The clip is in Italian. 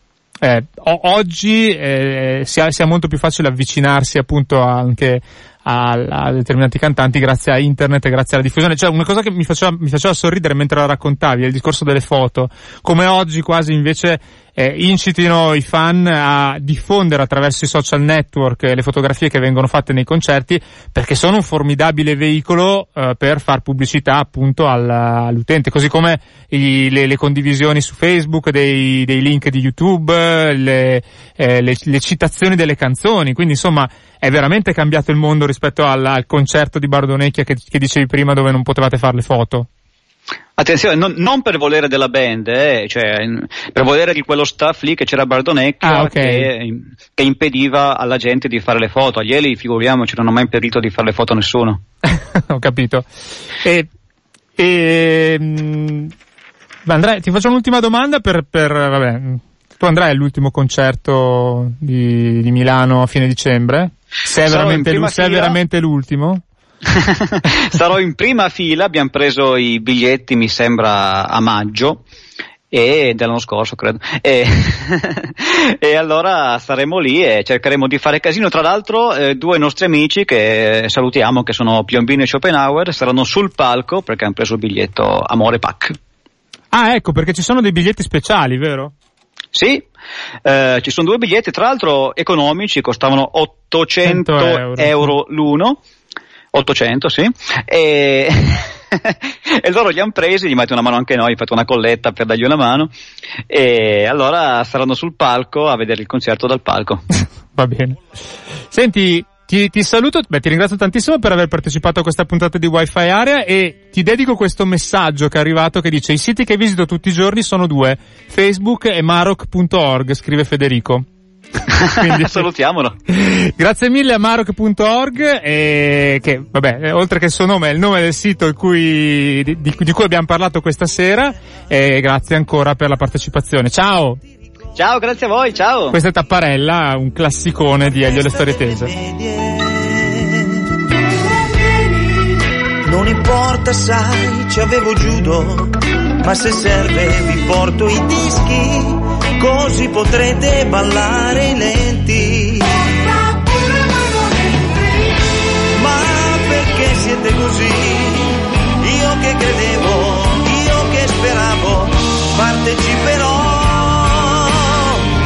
eh, oggi eh, sia, sia, molto più facile avvicinarsi appunto anche a, a, determinati cantanti grazie a internet e grazie alla diffusione. Cioè una cosa che mi faceva, mi faceva sorridere mentre la raccontavi è il discorso delle foto, come oggi quasi invece eh, incitino i fan a diffondere attraverso i social network le fotografie che vengono fatte nei concerti perché sono un formidabile veicolo eh, per far pubblicità appunto al, all'utente, così come i, le, le, condivisioni su Facebook dei, dei link di YouTube, le, eh, le, le, citazioni delle canzoni, quindi insomma è veramente cambiato il mondo rispetto al, al concerto di Bardonecchia che, che dicevi prima dove non potevate fare le foto. Attenzione, non, non, per volere della band, eh, cioè, per volere di quello staff lì che c'era Bardonecchio ah, okay. che, che, impediva alla gente di fare le foto. Agli Eli, figuriamoci, non ho mai impedito di fare le foto a nessuno. ho capito. E, e, mh, Andrea, ti faccio un'ultima domanda per, per vabbè, tu andrai all'ultimo concerto di, di Milano a fine dicembre? Se è, veramente, se è veramente l'ultimo? Sarò in prima fila, abbiamo preso i biglietti mi sembra a maggio e dell'anno scorso credo e, e, allora saremo lì e cercheremo di fare casino tra l'altro eh, due nostri amici che salutiamo che sono Piombino e Schopenhauer saranno sul palco perché hanno preso il biglietto Amore Pack ah ecco perché ci sono dei biglietti speciali vero? Sì, eh, ci sono due biglietti, tra l'altro economici, costavano 800 euro. euro l'uno 800, sì. E, e loro li hanno presi, gli mette una mano anche noi, fate una colletta per dargli una mano. E allora saranno sul palco a vedere il concerto dal palco. Va bene. Senti, ti, ti, saluto, beh, ti ringrazio tantissimo per aver partecipato a questa puntata di Wi-Fi Area e ti dedico questo messaggio che è arrivato che dice i siti che visito tutti i giorni sono due, Facebook e maroc.org, scrive Federico. Quindi salutiamolo. Grazie mille a Maroc.org e che, vabbè, oltre che il suo nome è il nome del sito cui, di, di, cui abbiamo parlato questa sera e grazie ancora per la partecipazione. Ciao! Ciao, grazie a voi, ciao! Questa è Tapparella, un classicone di Elio Le Storie Tese. Non importa, sai, ci avevo giudo, ma se serve vi porto i dischi così potrete ballare lenti. Ma perché siete così? Io che credevo, io che speravo, parteciperò,